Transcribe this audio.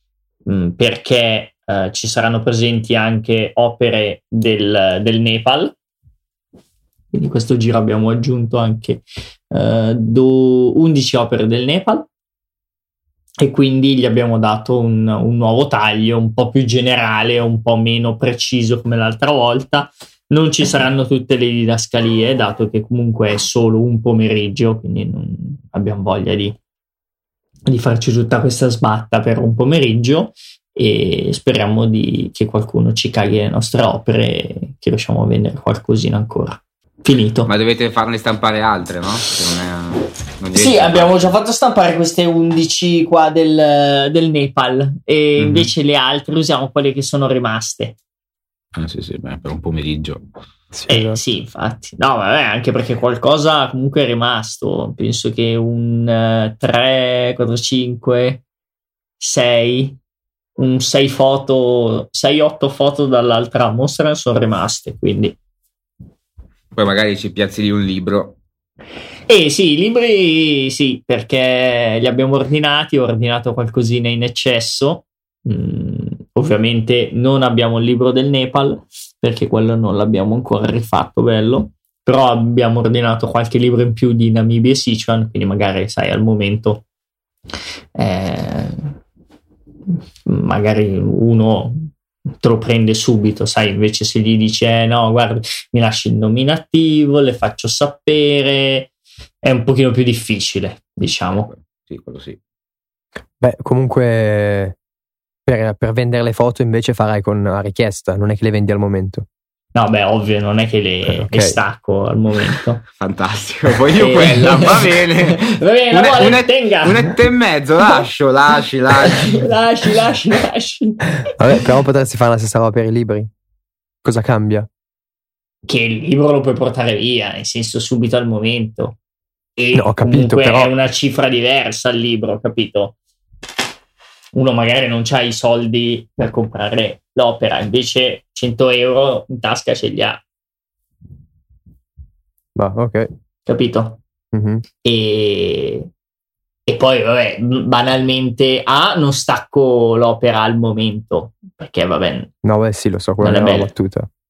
mh, perché eh, ci saranno presenti anche opere del, del Nepal. Quindi questo giro abbiamo aggiunto anche eh, do- 11 opere del Nepal e quindi gli abbiamo dato un, un nuovo taglio un po' più generale, un po' meno preciso come l'altra volta. Non ci saranno tutte le didascalie, dato che comunque è solo un pomeriggio, quindi non abbiamo voglia di, di farci tutta questa sbatta per un pomeriggio e speriamo di- che qualcuno ci caghi le nostre opere e che riusciamo a vendere qualcosina ancora. Finito. Ma dovete farne stampare altre, no? Che non è- non Sì, riesce a- abbiamo già fatto stampare queste 11 qua del, del Nepal e Mhm. invece le altre usiamo quelle che sono rimaste. Ah, sì, sì, beh, per un pomeriggio. Sì, Eh, esatto. sì, infatti. No, vabbè, anche perché qualcosa comunque è rimasto. Penso che un eh, 3, 4, 5, 6, un 6 foto, 6, 8 foto dall'altra mostra sono rimaste, quindi... Poi magari ci piazzi lì un libro. Eh sì, i libri sì, perché li abbiamo ordinati, ho ordinato qualcosina in eccesso. Mm, ovviamente non abbiamo il libro del Nepal, perché quello non l'abbiamo ancora rifatto, bello. Però abbiamo ordinato qualche libro in più di Namibia e Sichuan, quindi magari, sai, al momento eh, magari uno te lo prende subito, sai, invece se gli dice "Eh, no, guarda, mi lasci il nominativo, le faccio sapere, è un pochino più difficile, diciamo. Sì, quello sì. Beh, comunque per, per vendere le foto invece farai con la richiesta, non è che le vendi al momento. No, beh, ovvio, non è che le, Eh, ok. le stacco al momento. Fantastico. Voglio Eh, quella, va bene. va bene, Una- amore, una- tenga. Un'etta e mezzo, lascio, lasci, lasci. lasci, lasci, lasci. Vabbè, però potresti fare la stessa roba per i libri. Cosa cambia? Che il libro lo puoi portare via, nel senso subito al momento. E No, ho capito, comunque però- è una cifra diversa il libro, capito? Uno magari non ha i soldi per comprare l'opera, invece 100 euro in tasca ce li ha, Ma ok. capito? Mhm. e, E poi, vabbè, m- banalmente, A, non stacco l'opera al momento, perché vabbè, No, beh, sì, lo so, quella Non è è una bella. battuta.